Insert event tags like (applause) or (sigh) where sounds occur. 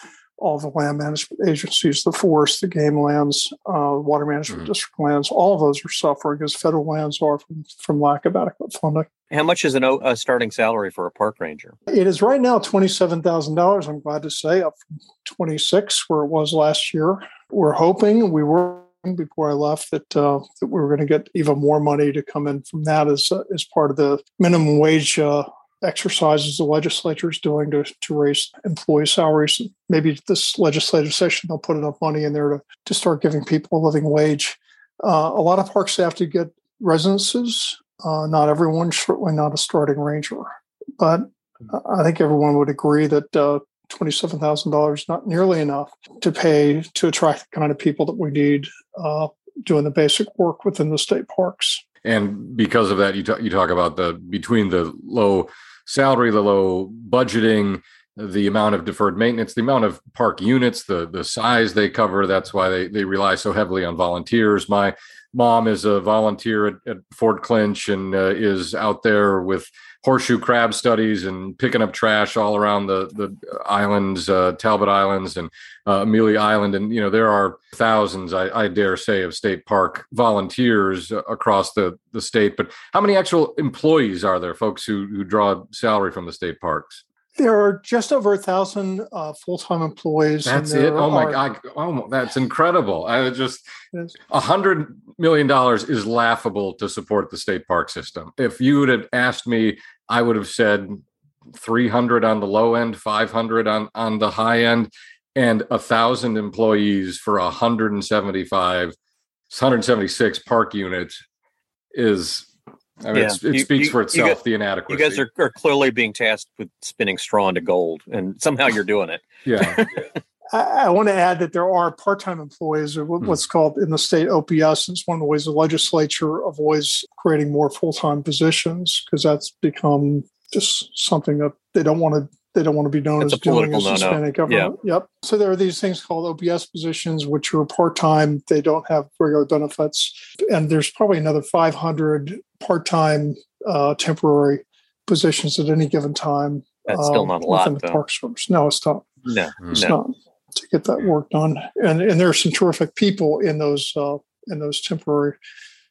all the land management agencies, the forest, the game lands, uh, water management mm-hmm. district lands, all of those are suffering as federal lands are from, from lack of adequate funding. How much is an, a starting salary for a park ranger? It is right now $27,000, I'm glad to say, up from 26 where it was last year. We're hoping, we were before I left that, uh, that we were going to get even more money to come in from that as, uh, as part of the minimum wage uh, exercises the legislature is doing to, to raise employee salaries. Maybe this legislative session, they'll put enough money in there to, to start giving people a living wage. Uh, a lot of parks have to get residences. Uh, not everyone, certainly not a starting ranger. But I think everyone would agree that uh, $27,000 is not nearly enough to pay to attract the kind of people that we need uh, doing the basic work within the state parks. And because of that, you talk, you talk about the between the low salary, the low budgeting, the amount of deferred maintenance, the amount of park units, the the size they cover. That's why they they rely so heavily on volunteers. My mom is a volunteer at, at Fort Clinch and uh, is out there with horseshoe crab studies and picking up trash all around the the islands, uh, Talbot Islands and uh, Amelia Island, and you know there are thousands, I, I, dare say, of state park volunteers across the the state. But how many actual employees are there, folks who who draw salary from the state parks? There are just over a thousand uh, full-time employees. That's it. Oh my god! Oh, that's incredible. I just a hundred million dollars is laughable to support the state park system. If you would have asked me, I would have said 300 on the low end, 500 on on the high end, and a thousand employees for 175, 176 park units is I mean, yeah. it you, speaks you, for itself. Got, the inadequacy. You guys are, are, clearly being tasked with spinning straw into gold, and somehow you're doing it. yeah. (laughs) I, I, want to add that there are part-time employees, or hmm. what's called in the state OPS. It's one of the ways the legislature avoids creating more full-time positions because that's become just something that they don't want to they don't want to be known It's as doing as no-no. Hispanic government. Yep. So there are these things called OPS positions, which are part time. They don't have regular benefits, and there's probably another 500 part time uh, temporary positions at any given time. That's still um, not a within the though. Park Service. No, it's not. No, It's no. not to get that work done. And and there are some terrific people in those uh, in those temporary,